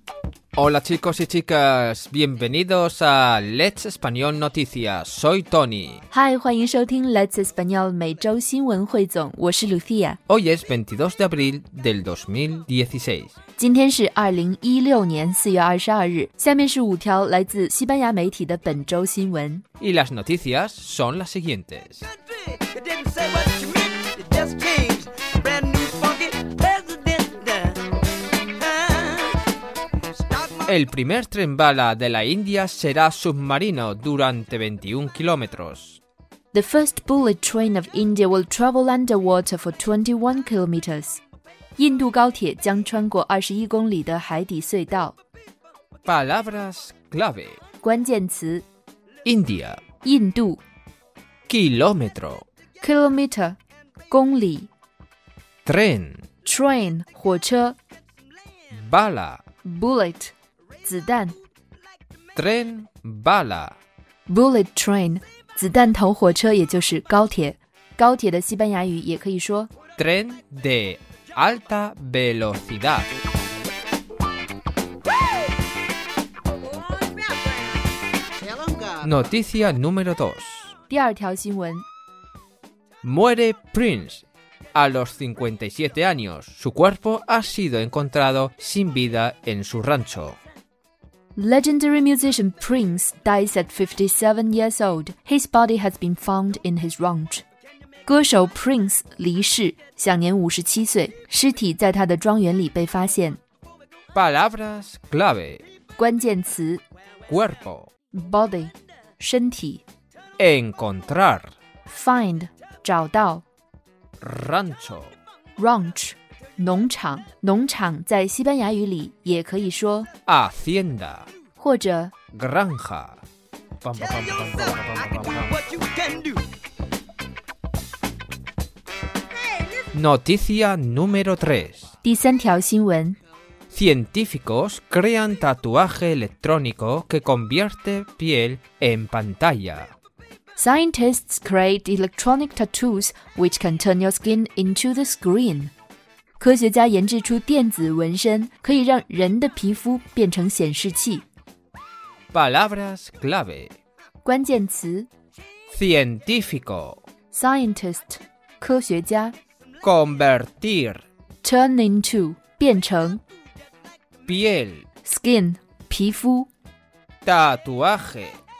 Hola chicos y chicas, bienvenidos a Let's Español Noticias. Soy Tony. 嗨，欢迎收听 Let's Español 每周新闻汇总，我是 Lucia。 Hoy es 22 de abril del 2016. 今天是二零一六年四月二十二日，下面是五条来自西班牙媒体的本周新闻。 Y las noticias son las siguientes. You didn't say what you meant, it just changed. Brand new funky president. Huh? Stock market- El primer tren bala de la India será submarino durante 21 kilómetros. The first bullet train of India will travel underwater for 21 kilometers. 印度高铁将穿过二十一公里的海底隧道。 Palabras clave. 关键词： India. 印度 Kilómetro. kilometer 公里 Tren. train 火车 Bala. bullet 子弹 Tren bala. bullet train 子弹头火车，也就是高铁。高铁的西班牙语也可以说 Tren de alta velocidad. Tell 'em God. Noticia número 2. 第二条新闻。 Muere Prince. A los 57 años, su cuerpo ha sido encontrado sin vida en su rancho. Legendary musician Prince dies at 57 years old. His body has been found in his ranch. 歌手 Prince 离世，享年五十七岁，尸体在他的庄园里被发现。 Palabras clave. 关键词 Cuerpo. body 身体 Encontrar. find 找到 Rancho. ranch 农场。农场在西班牙语里也可以说， Hacienda. 或者 Granja. Pam, Tell pam, pam, pam, pam, yourself I can pam, pam, do pam, what you can do. pam. Noticia número 3. 第三条新闻。 Científicos crean tatuaje electrónico que convierte piel en pantalla. Scientists create electronic tattoos which can turn your skin into the screen. 科学家研制出电子纹身，可以让人的皮肤变成显示器。 Palabras clave. 关键词 Científico. scientist 科学家 Convertir turn into 变成 piel, skin 皮肤 tatuaje,